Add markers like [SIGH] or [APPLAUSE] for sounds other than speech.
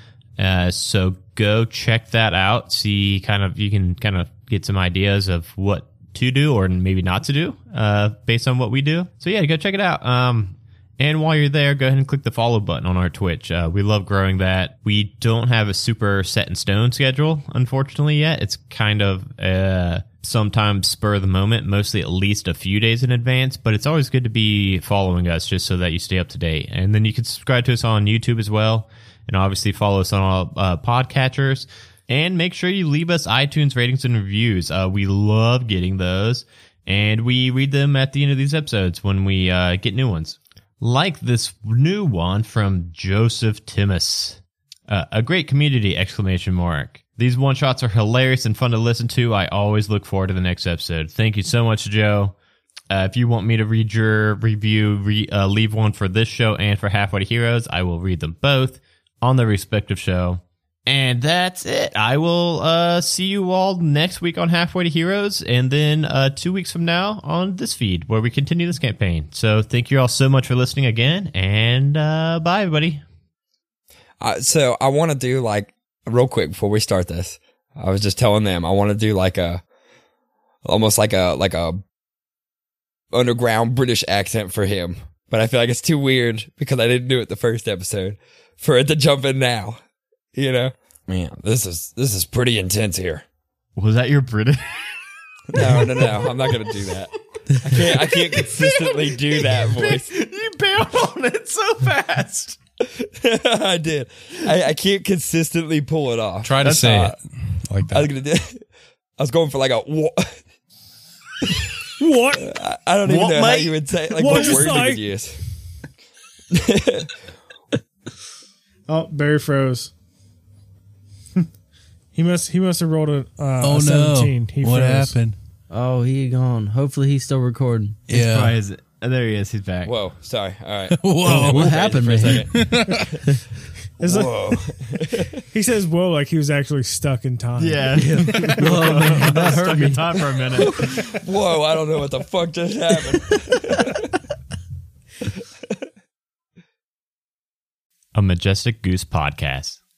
Uh, so go check that out. See, kind of, you can kind of get some ideas of what to do or maybe not to do uh, based on what we do. So yeah, go check it out. Um, and while you're there, go ahead and click the follow button on our Twitch. Uh, we love growing that. We don't have a super set in stone schedule, unfortunately, yet. It's kind of uh, sometimes spur of the moment, mostly at least a few days in advance, but it's always good to be following us just so that you stay up to date. And then you can subscribe to us on YouTube as well. And obviously, follow us on all uh, podcatchers. And make sure you leave us iTunes ratings and reviews. Uh, we love getting those. And we read them at the end of these episodes when we uh, get new ones like this new one from Joseph Timmis. Uh, a great community! Exclamation mark. These one shots are hilarious and fun to listen to. I always look forward to the next episode. Thank you so much, Joe. Uh, if you want me to read your review, re, uh, leave one for this show and for Halfway to Heroes. I will read them both on the respective show. And that's it. I will uh, see you all next week on Halfway to Heroes, and then uh, two weeks from now on this feed where we continue this campaign. So thank you all so much for listening again, and uh, bye, everybody. I, so I want to do like real quick before we start this. I was just telling them I want to do like a almost like a like a underground British accent for him, but I feel like it's too weird because I didn't do it the first episode for it to jump in now. You know, man, this is this is pretty intense here. Was that your British? No, no, no, I'm not gonna do that. I can't. I can't consistently do that voice. you bailed on it so fast. [LAUGHS] I did. I, I can't consistently pull it off. Try to That's say how I- it like I was that. gonna do. [LAUGHS] I was going for like a what? What? I, I don't even What, know how mate? you would say like What what, you word you say? would use. Oh, Barry froze. [LAUGHS] he must. He must have rolled a, uh, Oh a no! seventeen. He what froze. happened? [LAUGHS] Oh, he gone. Hopefully he's still recording. Yeah. Is Oh, there he is. He's back. Whoa, sorry. [LAUGHS] All right. Whoa! What happened, man? [LAUGHS] It's like- Whoa. he says, "Whoa!" Like he was actually stuck in time. Yeah, [LAUGHS] that [LAUGHS] Whoa, man, that hurt stuck me. in time for a [LAUGHS] minute. Whoa, I don't know what the fuck just happened. a majestic goose podcast.